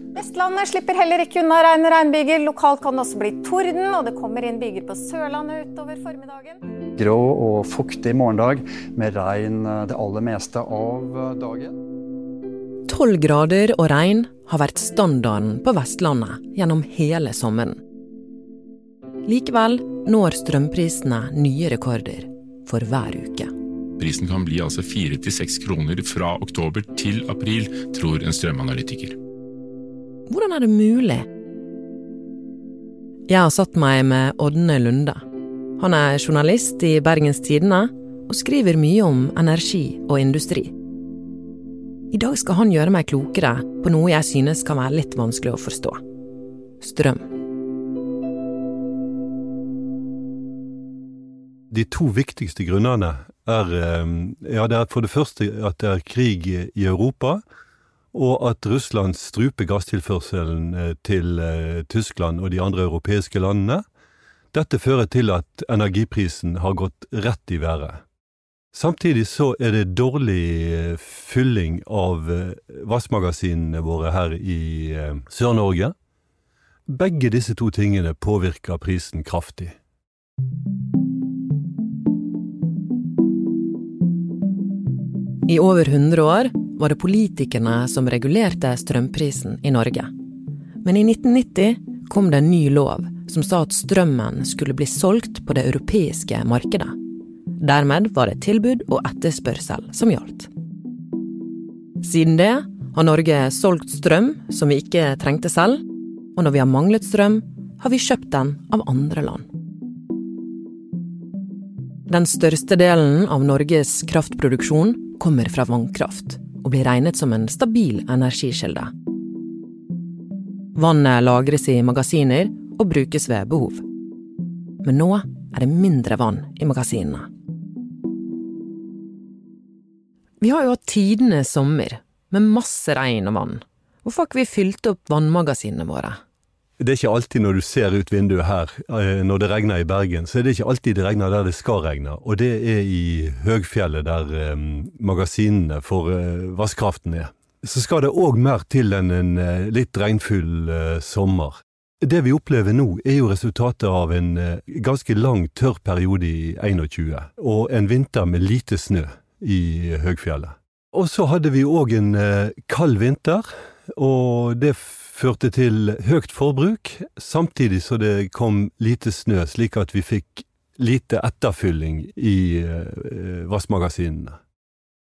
Vestlandet slipper heller ikke unna regn og regnbyger. Lokalt kan det også bli torden, og det kommer inn byger på Sørlandet utover formiddagen. Grå og fuktig morgendag med regn det aller meste av dagen. Tolv grader og regn har vært standarden på Vestlandet gjennom hele sommeren. Likevel når strømprisene nye rekorder for hver uke. Prisen kan bli altså fire til seks kroner fra oktober til april, tror en strømanalytiker. Hvordan er det mulig? Jeg har satt meg med Ådne Lunde. Han er journalist i Bergens Tidende og skriver mye om energi og industri. I dag skal han gjøre meg klokere på noe jeg synes kan være litt vanskelig å forstå. Strøm. De to viktigste grunnene er, ja, det er for det første at det er krig i Europa, og at Russland struper gasstilførselen til Tyskland og de andre europeiske landene. Dette fører til at energiprisen har gått rett i været. Samtidig så er det dårlig fylling av vassmagasinene våre her i Sør-Norge. Begge disse to tingene påvirker prisen kraftig. I over 100 år var det politikerne som regulerte strømprisen i Norge. Men i 1990 kom det en ny lov som sa at strømmen skulle bli solgt på det europeiske markedet. Dermed var det tilbud og etterspørsel som gjaldt. Siden det har Norge solgt strøm som vi ikke trengte selv, og når vi har manglet strøm, har vi kjøpt den av andre land. Den største delen av Norges kraftproduksjon kommer fra vannkraft, og blir regnet som en stabil energikilde. Vannet lagres i magasiner og brukes ved behov. Men nå er det mindre vann i magasinene. Vi har jo hatt tidenes sommer, med masse regn og vann. Hvorfor har ikke vi fylt opp vannmagasinene våre? Det er ikke alltid når du ser ut vinduet her, når det regner i Bergen, så er det ikke alltid det regner der det skal regne. Og det er i høgfjellet der eh, magasinene for eh, vannkraften er. Så skal det òg mer til enn en eh, litt regnfull sommer. Det vi opplever nå, er jo resultatet av en ganske lang, tørr periode i 21, og en vinter med lite snø i høgfjellet. Og så hadde vi òg en kald vinter, og det førte til høyt forbruk, samtidig så det kom lite snø, slik at vi fikk lite etterfylling i eh, vassmagasinene.